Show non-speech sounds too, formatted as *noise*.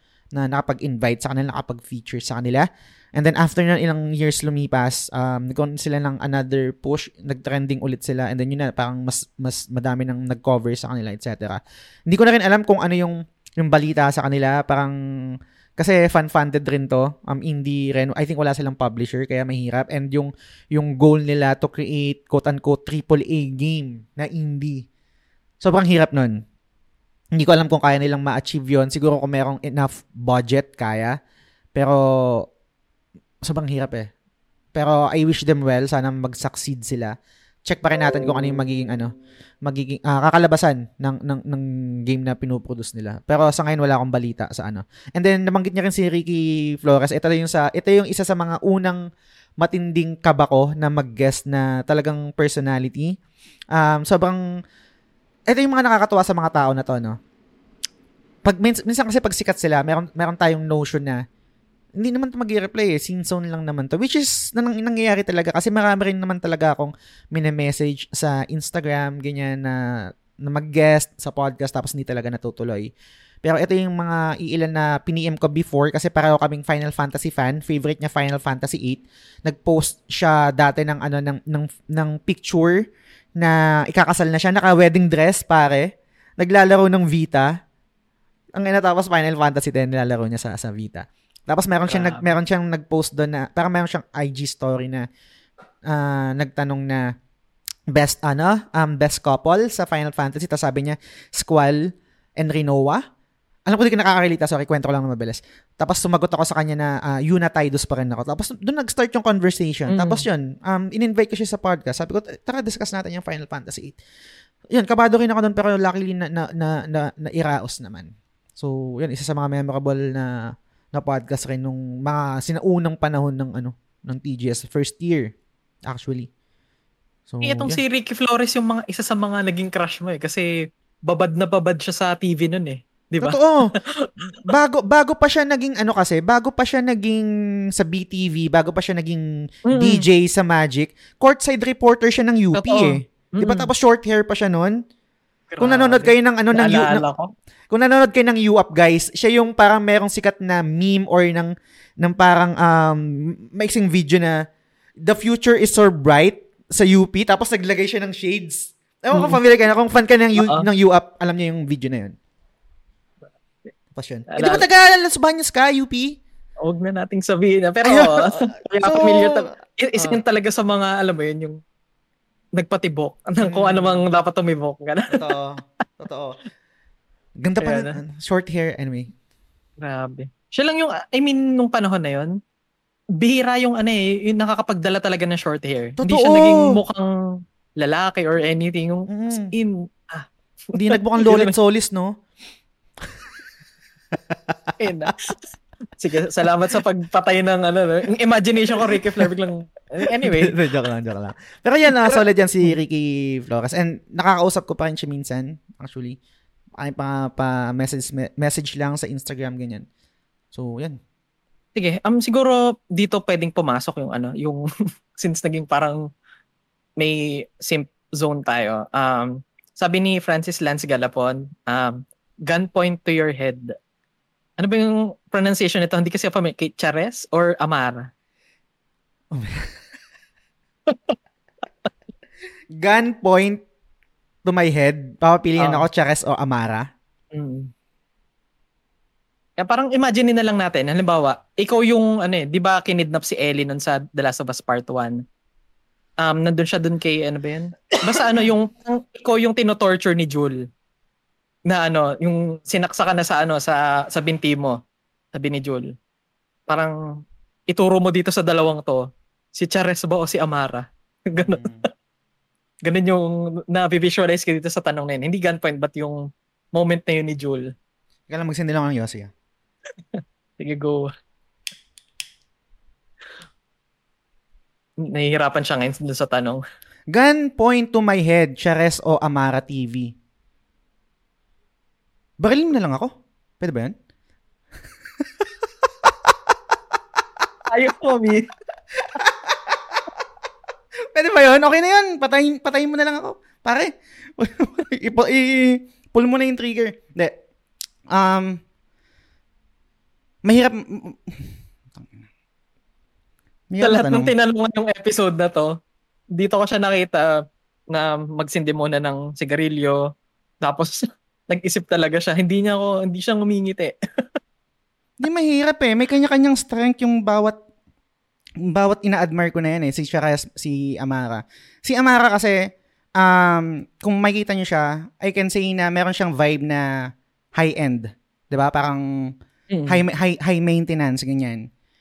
na nakapag-invite sa kanila, nakapag-feature sa kanila. And then after na ilang years lumipas, um, nagkaroon sila ng another push, nag-trending ulit sila, and then yun na, parang mas, mas madami nang nag-cover sa kanila, etc. Hindi ko na rin alam kung ano yung, yung balita sa kanila, parang, kasi fan-funded rin to, um, indie rin, I think wala silang publisher, kaya mahirap, and yung, yung goal nila to create, quote-unquote, AAA game na indie. Sobrang hirap nun. Hindi ko alam kung kaya nilang ma-achieve yon Siguro kung merong enough budget, kaya. Pero, sobrang hirap eh. Pero I wish them well. Sana mag-succeed sila. Check pa rin natin kung ano yung magiging ano, magiging ah, kakalabasan ng, ng ng game na pinoproduce nila. Pero sa ngayon wala akong balita sa ano. And then nabanggit niya rin si Ricky Flores. Ito yung sa ito yung isa sa mga unang matinding kabako na mag-guest na talagang personality. Um, sobrang ito yung mga nakakatuwa sa mga tao na to, no? Pag, minsan, minsan kasi pag sikat sila, meron, meron tayong notion na hindi naman to mag-reply eh. Scene zone lang naman to. Which is, nang, nangyayari talaga. Kasi marami rin naman talaga akong message sa Instagram, ganyan na, na mag-guest sa podcast tapos hindi talaga natutuloy. Pero ito yung mga iilan na piniem ko before kasi pareho kaming Final Fantasy fan. Favorite niya Final Fantasy 8. Nag-post siya dati ng ano ng ng, ng picture na ikakasal na siya, naka-wedding dress pare. Naglalaro ng Vita. Ang ina tapos Final Fantasy 10 nilalaro niya sa sa Vita. Tapos meron siyang nag, meron siyang nag-post doon na parang meron siyang IG story na uh, nagtanong na best ano, um best couple sa Final Fantasy. Tapos sabi niya Squall and Rinoa. Alam ko di ka nakaka-relate, sorry, kwento ko lang na mabilis. Tapos sumagot ako sa kanya na uh, Yuna Tidus pa rin ako. Tapos doon nag-start yung conversation. Mm. Tapos yun, um, in-invite ko siya sa podcast. Sabi ko, tara discuss natin yung Final Fantasy 8. Yun, kabado rin ako doon pero luckily na, na, na, na, na iraos naman. So, yun, isa sa mga memorable na na podcast rin nung mga sinaunang panahon ng ano ng TGS first year actually. So, eh, itong yeah. si Ricky Flores yung mga isa sa mga naging crush mo eh kasi babad na babad siya sa TV noon eh. Di ba? Totoo. *laughs* bago bago pa siya naging ano kasi, bago pa siya naging sa BTV, bago pa siya naging mm-hmm. DJ sa Magic, courtside reporter siya ng UP Totoo. eh. Di ba tapos short hair pa siya noon? Kung nanonood kayo ng ano ng UP, kung nanonood kayo ng UP guys, siya yung parang merong sikat na meme or ng ng parang um mixing video na the future is so bright sa UP tapos naglagay siya ng shades. Ewan ko mm. familiar ka na kung fan ka ng, U, uh-huh. ng UP, alam niya yung video na yun. Tapos yun. Hindi ba taga Las Bañas ka, UP? Huwag na nating sabihin na. Pero, *laughs* so, familiar. Ta- isa uh, talaga sa mga, alam mo yun, yung nagpatibok *laughs* ng kung ano mang dapat tumibok. Totoo. Totoo. Ganda pa rin. Short hair, anyway. Grabe. Siya lang yung, I mean, nung panahon na yon bihira yung ano eh, yung nakakapagdala talaga ng short hair. Totoo. Hindi siya naging mukhang lalaki or anything. Yung mm. in, ah. Hindi nagmukhang *laughs* lolit solis, no? *laughs* ah. Sige, salamat sa pagpatay ng ano, yung imagination ko, Ricky Flores lang. Anyway. *laughs* joke lang, joke lang. Pero yan, uh, solid yan si Ricky Flores. And nakakausap ko pa rin siya minsan, actually ay pa, pa message message lang sa Instagram ganyan. So, yan. Sige, um siguro dito pwedeng pumasok yung ano, yung *laughs* since naging parang may simp zone tayo. Um sabi ni Francis Lance Galapon, um gunpoint to your head. Ano ba yung pronunciation nito? Hindi kasi familiar. Kay Chares or Amara? *laughs* gunpoint to my head, papapiliin uh, ako Chares o Amara. Mm. Kaya parang imagine na lang natin, halimbawa, ikaw yung, ano eh, di ba kinidnap si Ellie nun sa The Last of Us Part 1? Um, nandun siya dun kay, ano ba yun? Basta ano, yung, ikaw yung tinotorture ni Jul. Na ano, yung sinaksa ka na sa ano, sa, sa binti mo. Sabi ni Jul. Parang, ituro mo dito sa dalawang to, si Chares ba o si Amara? *laughs* Ganon. Mm. Ganun yung na-visualize ko dito sa tanong na yun. Hindi gunpoint, but yung moment na yun ni Jul. Ika lang, magsindi lang ng Yossi. Ah. *laughs* Sige, go. Nahihirapan siya ngayon sa tanong. Gun point to my head, Chares o Amara TV. Barilin mo na lang ako. Pwede ba yan? *laughs* Ayaw ko, Mi. *laughs* Pwede ba yun? Okay na yun. Patayin, patayin mo na lang ako. Pare, *laughs* ipo, i, pull mo na yung trigger. Hindi. Um, mahirap. Sa lahat ng tinanong yung episode na to, dito ko siya nakita na magsindi muna ng sigarilyo. Tapos, nag-isip talaga siya. Hindi niya ako, hindi siya ngumingiti. *laughs* Hindi mahirap eh. May kanya-kanyang strength yung bawat bawat ina-admire ko na yan eh. Si Shara, si Amara. Si Amara kasi, um, kung makikita niyo siya, I can say na meron siyang vibe na high-end. ba Parang Mm. high, high, high maintenance, ganyan.